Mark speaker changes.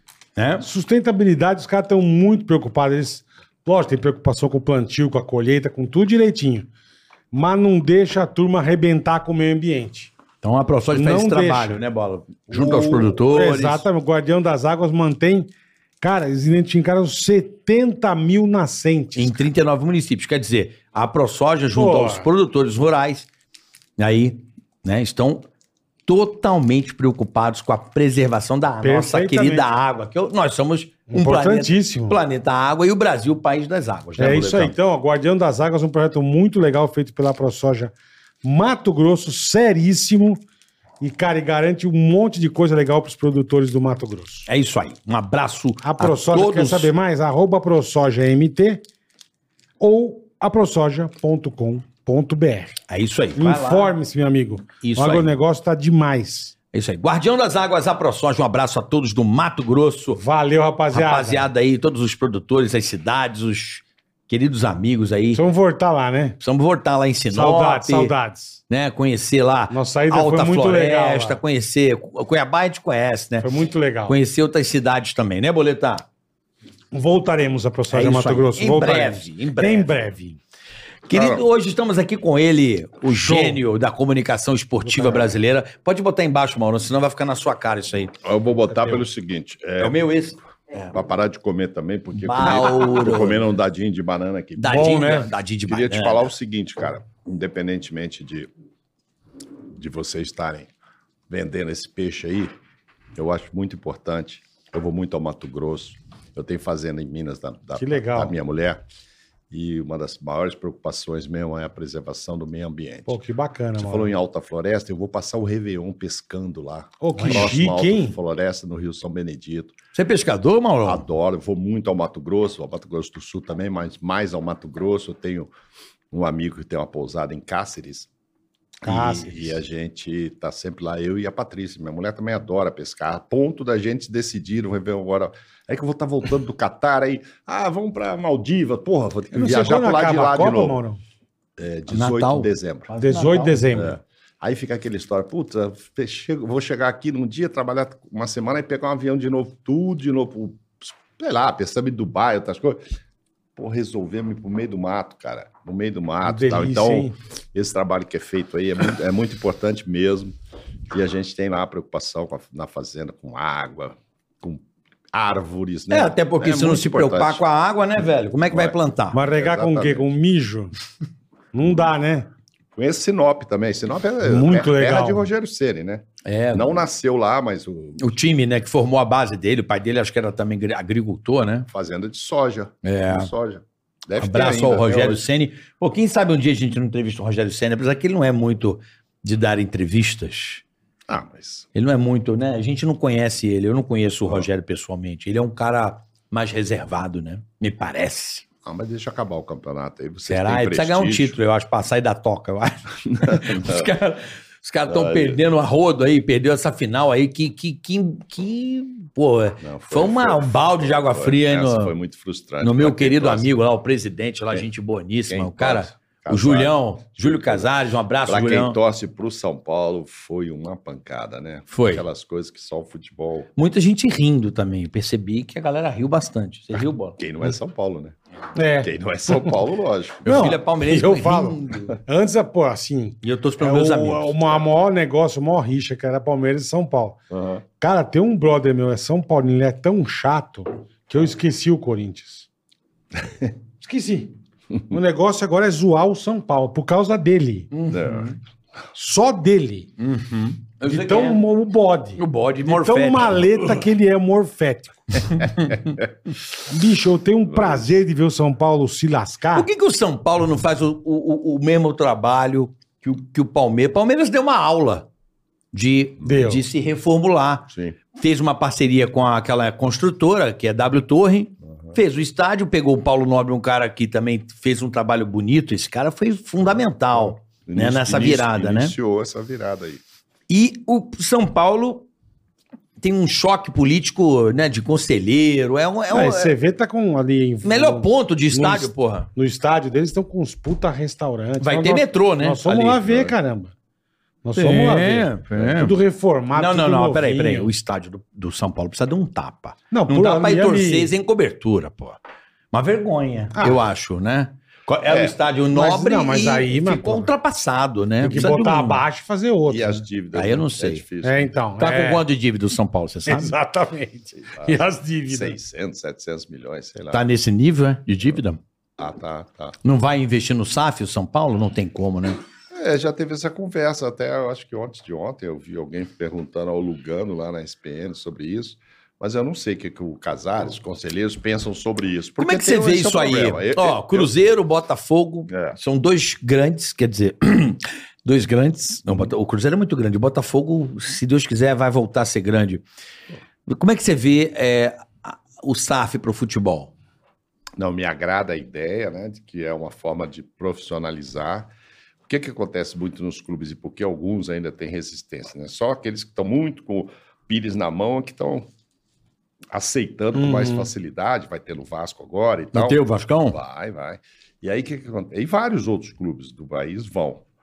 Speaker 1: É?
Speaker 2: Sustentabilidade, os caras estão muito preocupados. Eles, lógico, tem preocupação com o plantio, com a colheita, com tudo direitinho. Mas não deixa a turma arrebentar com o meio ambiente.
Speaker 1: Então a ProSoja
Speaker 2: Não
Speaker 1: faz esse
Speaker 2: deixa.
Speaker 1: trabalho, né, Bola? Junto aos
Speaker 2: O-
Speaker 1: produtores.
Speaker 2: Exatamente. O Guardião das Águas mantém. Cara, eles identificaram 70 mil nascentes.
Speaker 1: em 39 municípios. Quer dizer, a ProSoja, junto
Speaker 2: Pô.
Speaker 1: aos produtores rurais, aí, né, estão totalmente preocupados com a preservação da nossa
Speaker 2: Perfeitamente.
Speaker 1: querida água. Que eu- nós somos um planeta,
Speaker 2: Importantíssimo.
Speaker 1: planeta água e o Brasil, o país das águas. né,
Speaker 2: É isso aí.
Speaker 1: Boletão?
Speaker 2: Então, ó, Guardião das Águas, um projeto muito legal feito pela ProSoja Mato Grosso, seríssimo. E, cara, e garante um monte de coisa legal para os produtores do Mato Grosso.
Speaker 1: É isso aí. Um abraço
Speaker 2: A ProSoja, quer saber mais? Arroba ProSojaMT ou aprosoja.com.br.
Speaker 1: É isso aí. Vai lá.
Speaker 2: Informe-se, meu amigo.
Speaker 1: Isso
Speaker 2: o
Speaker 1: aí.
Speaker 2: agronegócio tá demais.
Speaker 1: É isso aí. Guardião das Águas, a ProSoja. Um abraço a todos do Mato Grosso.
Speaker 2: Valeu, rapaziada.
Speaker 1: Rapaziada aí, todos os produtores, as cidades, os queridos amigos aí.
Speaker 2: Vamos voltar lá, né?
Speaker 1: Precisamos voltar lá em Sinop.
Speaker 2: Saudades, saudades.
Speaker 1: né? Conhecer lá
Speaker 2: Nossa saída
Speaker 1: Alta
Speaker 2: foi muito legal.
Speaker 1: Floresta,
Speaker 2: lá.
Speaker 1: conhecer Cuiabá a gente conhece, né?
Speaker 2: Foi muito legal.
Speaker 1: Conhecer outras cidades também, né, Boletar?
Speaker 2: Voltaremos a ProSoja
Speaker 1: É isso
Speaker 2: Mato
Speaker 1: aí.
Speaker 2: Grosso.
Speaker 1: Em
Speaker 2: Voltaremos.
Speaker 1: breve, em breve.
Speaker 2: Em breve. Tá.
Speaker 1: Querido,
Speaker 3: Claro.
Speaker 1: hoje estamos aqui com ele, o
Speaker 2: Show. Tá.
Speaker 1: gênio da comunicação esportiva brasileira. Pode botar embaixo, Mauro, senão vai ficar na sua cara isso aí.
Speaker 3: Eu vou botar pelo seguinte: é,
Speaker 1: É, o meu esse.
Speaker 2: É.
Speaker 3: pra parar de comer também, porque
Speaker 1: Mauro.
Speaker 3: comer, tô comendo um dadinho de banana aqui.
Speaker 1: Dadinho,
Speaker 2: né?
Speaker 1: né? Dadinho de
Speaker 3: Queria te
Speaker 1: banana.
Speaker 3: falar um o seguinte, cara, independentemente de, de vocês estarem vendendo esse peixe aí, eu acho muito importante. Eu vou muito ao Mato Grosso, eu tenho fazenda em Minas da, da-
Speaker 2: Que legal.
Speaker 3: da minha mulher, e uma das maiores preocupações mesmo é a preservação do meio ambiente.
Speaker 2: Pô, que bacana,
Speaker 3: Você
Speaker 2: mano.
Speaker 3: falou em Alta Floresta, eu vou passar o Réveillon pescando lá.
Speaker 2: Ô, que
Speaker 3: Próximo à
Speaker 2: chique,
Speaker 3: Alta
Speaker 2: hein?
Speaker 3: Floresta, no Rio São Benedito.
Speaker 1: Você é pescador, Mauro?
Speaker 3: Adoro, eu vou muito ao Mato Grosso, ao Mato Grosso do Sul também, mas mais ao Mato Grosso. Eu tenho um amigo que tem uma pousada em Cáceres. E-
Speaker 2: Cáceres.
Speaker 3: E, a gente tá sempre lá, eu e a Patrícia. Minha mulher também adora pescar. A ponto da gente decidir um Réveillon agora. É que eu vou estar voltando do Catar aí. Ah, vamos pra Maldiva. Porra, vou ter que
Speaker 2: Não sei
Speaker 3: viajar
Speaker 2: quando
Speaker 3: pro lado de
Speaker 2: acaba
Speaker 3: lá
Speaker 2: a
Speaker 3: de
Speaker 2: Copa,
Speaker 3: novo.
Speaker 2: Mauro.
Speaker 3: É 18
Speaker 1: Natal.
Speaker 3: de dezembro.
Speaker 2: 18 de dezembro.
Speaker 1: É,
Speaker 3: É. Aí fica aquela história, puta, fe- chego- vou chegar aqui num dia, trabalhar uma semana e pegar um avião de novo, tudo de novo, pro- sei lá, pensando em Dubai, outras coisas. Pô, resolvemos ir pro meio do mato, cara, no meio do mato. e tal.
Speaker 2: Delícia,
Speaker 3: Então,
Speaker 2: hein?
Speaker 3: esse trabalho que é feito aí é muito, é muito importante mesmo. E a gente tem lá a preocupação com a- na fazenda com água, com árvores, né?
Speaker 1: É, até porque
Speaker 3: É
Speaker 1: se não
Speaker 3: muito
Speaker 1: se preocupar
Speaker 3: importante.
Speaker 1: com a água, né, velho? Como é que vai
Speaker 3: Vai.
Speaker 1: plantar?
Speaker 2: Mas regar com o quê? Com mijo? Não dá, né?
Speaker 3: Conheço Sinop também. Sinop é
Speaker 2: Muito
Speaker 3: terra
Speaker 2: legal.
Speaker 3: de Rogério Ceni, né?
Speaker 1: É,
Speaker 3: Não nasceu lá, mas o
Speaker 1: o time, né, que formou a base dele, o pai dele acho que era também agri- agricultor, né?
Speaker 3: fazenda de soja.
Speaker 1: É.
Speaker 3: De soja. Deve ter
Speaker 1: Abraço
Speaker 3: ainda,
Speaker 1: ao
Speaker 3: né,
Speaker 1: Rogério
Speaker 3: hoje.
Speaker 1: Ceni. Pô, quem sabe um dia a gente não entrevista o Rogério Ceni, apesar que ele não é muito de dar entrevistas.
Speaker 3: Ah, mas
Speaker 1: Ele não é muito, né? A gente não conhece ele. Eu não conheço o Rogério pessoalmente. Ele é um cara mais reservado, né? Me parece.
Speaker 3: Ah, mas deixa acabar o campeonato aí. Vocês
Speaker 1: Será?
Speaker 3: têm
Speaker 1: Ele precisa ganhar um
Speaker 3: prestígio.
Speaker 1: título, eu acho, pra sair da toca, eu acho. os caras os caras estão
Speaker 3: Ai.
Speaker 1: perdendo a rodo aí, perdeu essa final aí, que, que, que, que pô,
Speaker 3: Não,
Speaker 1: Foi uma- um balde de água fria, hein,
Speaker 3: essa
Speaker 1: no-
Speaker 3: foi muito frustrante.
Speaker 1: no meu
Speaker 3: Pra quem
Speaker 1: querido
Speaker 3: torce-
Speaker 1: amigo lá, o presidente lá,
Speaker 3: Quem-
Speaker 1: gente
Speaker 3: quem
Speaker 1: boníssima, o cara,
Speaker 3: torce-
Speaker 1: o
Speaker 3: Casares.
Speaker 1: Julião, Júlio Casares, um abraço,
Speaker 3: Pra
Speaker 1: Julião.
Speaker 3: quem torce pro São Paulo, foi uma pancada, né?
Speaker 1: Foi.
Speaker 3: Aquelas coisas que só o futebol.
Speaker 1: Muita gente rindo também, eu percebi que a galera riu bastante. Você riu, Bola?
Speaker 3: Quem não é São Paulo, né?
Speaker 2: É.
Speaker 3: Quem não é São Paulo, lógico.
Speaker 1: Meu
Speaker 2: Não,
Speaker 1: filho é palmeirense,
Speaker 2: eu
Speaker 1: mas
Speaker 2: falo.
Speaker 1: rindo.
Speaker 2: Antes, pô, assim,
Speaker 1: E eu torço
Speaker 2: é
Speaker 1: para meus
Speaker 2: o,
Speaker 1: amigos.
Speaker 2: o ma- maior negócio, a maior rixa, que era Palmeiras e São Paulo.
Speaker 3: Aham.
Speaker 2: Cara, tem um brother meu, é São Paulo, ele é tão chato que eu esqueci o Corinthians. esqueci. O negócio agora é zoar o São Paulo, por causa dele.
Speaker 1: Uhum.
Speaker 3: Não.
Speaker 2: Só dele.
Speaker 1: Eu sei
Speaker 2: É. Então,
Speaker 1: quem é.
Speaker 2: o bode.
Speaker 1: o bode
Speaker 2: Então,
Speaker 1: morfético.
Speaker 2: maleta que ele é morfético. Bicho, eu tenho um prazer de ver o São Paulo se lascar.
Speaker 1: Por que, que o São Paulo não faz o, o, o- o mesmo trabalho que o, que o Palmeiras? Palmeiras deu uma aula de,
Speaker 2: Deu.
Speaker 1: de se reformular.
Speaker 3: Sim.
Speaker 1: Fez uma parceria com aquela construtora, que é W Torre. Fez o estádio, pegou o Paulo Nobre, um cara que também fez um trabalho bonito. Esse cara foi fundamental né,
Speaker 3: Inici-
Speaker 1: nessa
Speaker 3: inici-
Speaker 1: virada, né?
Speaker 3: Iniciou essa virada aí.
Speaker 1: E o São Paulo tem um choque político né, de conselheiro. É um, é um-
Speaker 2: Aí você vê, tá com ali. em-
Speaker 1: melhor ponto de estádio,
Speaker 2: Não-
Speaker 1: porra.
Speaker 2: No estádio deles estão com uns puta restaurantes.
Speaker 1: Vai
Speaker 2: Nós-
Speaker 1: ter
Speaker 2: nós-
Speaker 1: metrô, né?
Speaker 2: Nós fomos
Speaker 1: ali.
Speaker 2: lá ver, caramba. Nós fomos lá ver.
Speaker 1: é.
Speaker 2: Tudo reformado.
Speaker 1: Não, não,
Speaker 2: tudo
Speaker 1: não,
Speaker 2: um novinho.
Speaker 1: peraí, peraí. O estádio do, do São Paulo precisa de um tapa.
Speaker 2: Não,
Speaker 1: Não
Speaker 2: por
Speaker 1: dá pra
Speaker 2: ali,
Speaker 1: ir torcer
Speaker 2: ali-
Speaker 1: sem cobertura, pô. Uma vergonha,
Speaker 2: Ah.
Speaker 1: eu acho, né? É, um
Speaker 3: É,
Speaker 1: estádio
Speaker 2: mas
Speaker 1: nobre
Speaker 2: não, mas
Speaker 1: e
Speaker 2: aí, mas,
Speaker 1: ficou
Speaker 2: pô,
Speaker 1: ultrapassado, né?
Speaker 2: Tem que
Speaker 1: Precisa de
Speaker 2: botar
Speaker 1: um-
Speaker 2: abaixo e fazer outro.
Speaker 3: E as dívidas.
Speaker 1: Aí eu não
Speaker 3: né?
Speaker 1: sei.
Speaker 3: É difícil.
Speaker 2: É, então.
Speaker 1: Tá
Speaker 2: é.
Speaker 1: com quanto de dívida o São Paulo, você sabe?
Speaker 2: Exatamente. E as dívidas.
Speaker 3: 600, 700 milhões, sei lá.
Speaker 1: Tá nesse nível é, de dívida?
Speaker 3: Ah, tá, tá.
Speaker 1: Não vai investir no SAF o São Paulo? Não tem como, né?
Speaker 3: É, já teve essa conversa, até eu acho que ontem de ontem eu vi alguém perguntando ao Lugano lá na SPN sobre isso, mas eu não sei o que, que o Casares, os conselheiros pensam sobre isso.
Speaker 1: Como
Speaker 3: porque
Speaker 1: é que você
Speaker 3: tem-
Speaker 1: vê
Speaker 3: esse é o
Speaker 1: isso aí?
Speaker 3: problema. Eu-
Speaker 1: Ó,
Speaker 3: eu-
Speaker 1: Cruzeiro, Botafogo,
Speaker 3: É.
Speaker 1: são dois grandes, quer dizer, dois grandes. Não, Bota- o Cruzeiro é muito grande, o Botafogo, se Deus quiser, vai voltar a ser grande. Como é que você vê é, a- o SAF pro futebol?
Speaker 3: Não me agrada a ideia, né, de que é uma forma de profissionalizar. O que, que acontece muito nos clubes e por que alguns ainda têm resistência? Né? Só aqueles que estão muito com o pires na mão é que estão aceitando com mais
Speaker 2: Uhum.
Speaker 3: facilidade, vai ter no Vasco agora e
Speaker 1: Não
Speaker 3: tal.
Speaker 1: tem o Vascão?
Speaker 3: Vai, vai. E aí o que, que acontece? E vários outros clubes do país vão.